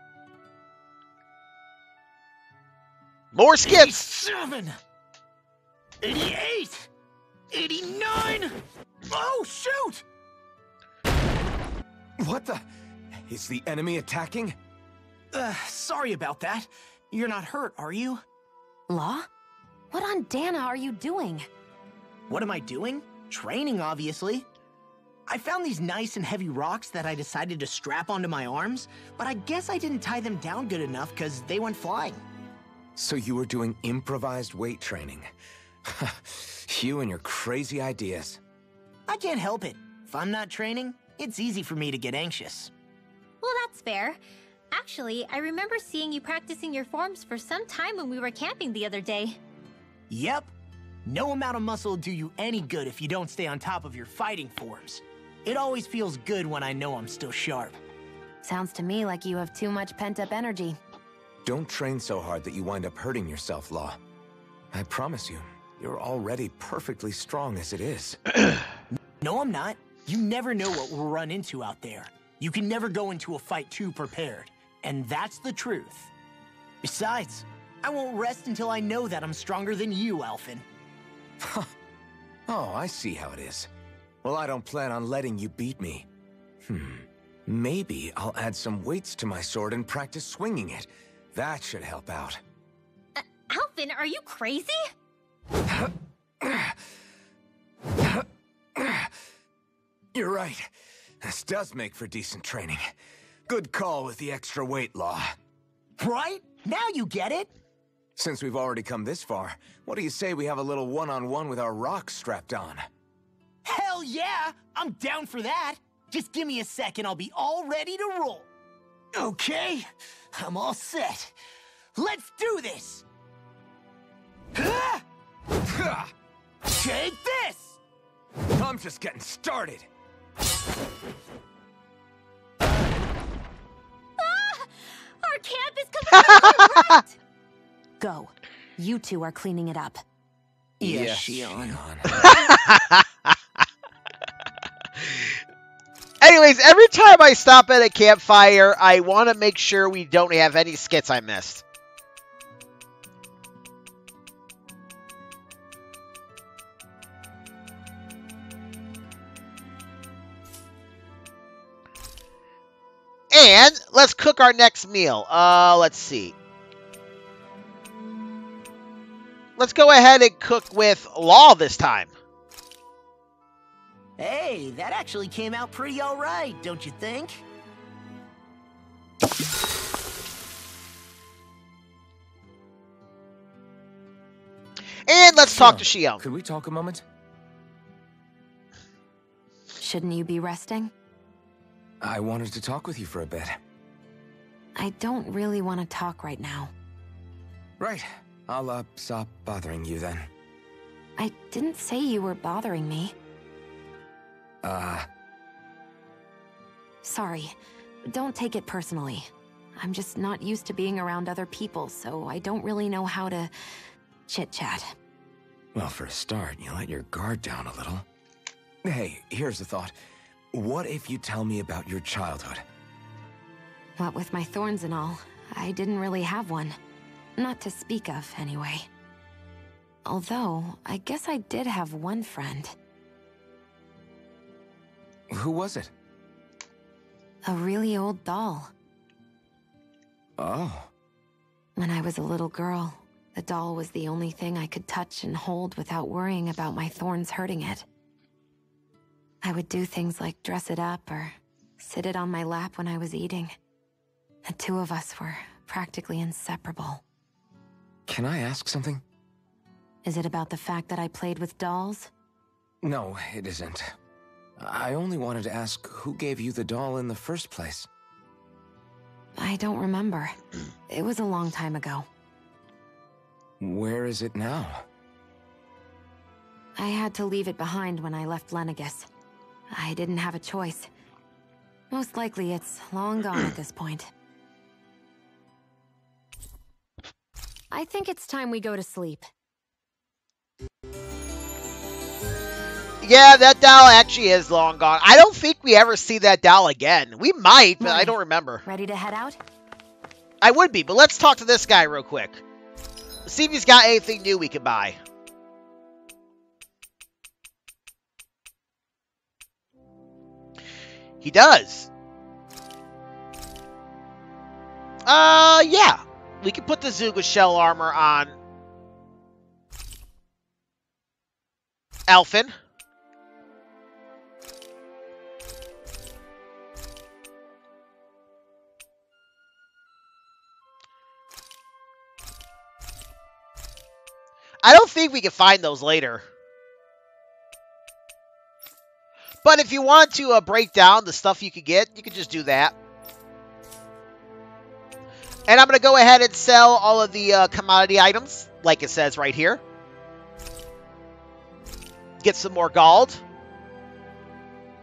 More skips. 87! 88! 89! Oh, shoot! What the? Is the enemy attacking? Uh, sorry about that. You're not hurt, are you? Law? What on Dahna are you doing? What am I doing? Training, obviously. I found these nice and heavy rocks that I decided to strap onto my arms, but I guess I didn't tie them down good enough because they went flying. So you were doing improvised weight training. you and your crazy ideas. I can't help it. If I'm not training, it's easy for me to get anxious. Well, that's fair. Actually, I remember seeing you practicing your forms for some time when we were camping the other day. Yep. No amount of muscle will do you any good if you don't stay on top of your fighting forms. It always feels good when I know I'm still sharp. Sounds to me like you have too much pent-up energy. Don't train so hard that you wind up hurting yourself, Law. I promise you, you're already perfectly strong as it is. No, I'm not. You never know what we'll run into out there. You can never go into a fight too prepared. And that's the truth. Besides, I won't rest until I know that I'm stronger than you, Alphen. oh, I see how it is. Well, I don't plan on letting you beat me. Hmm. Maybe I'll add some weights to my sword and practice swinging it. That should help out. Uh, Alphen, are you crazy? You're right. This does make for decent training. Good call with the extra weight law. Right? Now you get it! Since we've already come this far, what do you say we have a little one-on-one -on -one with our rocks strapped on? Hell yeah! I'm down for that! Just give me a second, I'll be all ready to roll. Okay, I'm all set. Let's do this! Take this! I'm just getting started. Ah! Our camp is completely Go. You two are cleaning it up. Yes, Shionne. Anyways, every time I stop at a campfire, I want to make sure we don't have any skits I missed. And let's cook our next meal. Uh, let's see. Let's go ahead and cook with Law this time. Hey, that actually came out pretty alright, don't you think? And let's talk to Shionne. Could we talk a moment? Shouldn't you be resting? I wanted to talk with you for a bit. I don't really want to talk right now. Right. I'll, uh, stop bothering you then. I didn't say you were bothering me. Uh... Sorry. Don't take it personally. I'm just not used to being around other people, so I don't really know how to chit-chat. Well, for a start, you let your guard down a little. Hey, here's a thought. What if you tell me about your childhood? What with my thorns and all, I didn't really have one. Not to speak of, anyway. Although, I guess I did have one friend. Who was it? A really old doll. Oh. When I was a little girl, the doll was the only thing I could touch and hold without worrying about my thorns hurting it. I would do things like dress it up or sit it on my lap when I was eating. The two of us were practically inseparable. Can I ask something? Is it about the fact that I played with dolls? No, it isn't. I only wanted to ask who gave you the doll in the first place. I don't remember. It was a long time ago. Where is it now? I had to leave it behind when I left Lenegis. I didn't have a choice. Most likely it's long gone at this point. I think it's time we go to sleep. Yeah, that doll actually is long gone. I don't think we ever see that doll again. We might, but I don't remember. Ready to head out? I would be, but let's talk to this guy real quick. See if he's got anything new we can buy. He does. Uh, yeah. We can put the Zuga shell armor on Alphen. I don't think we can find those later. But if you want to uh, break down the stuff you could get, you could just do that. And I'm going to go ahead and sell all of the uh, commodity items, like it says right here. Get some more gold.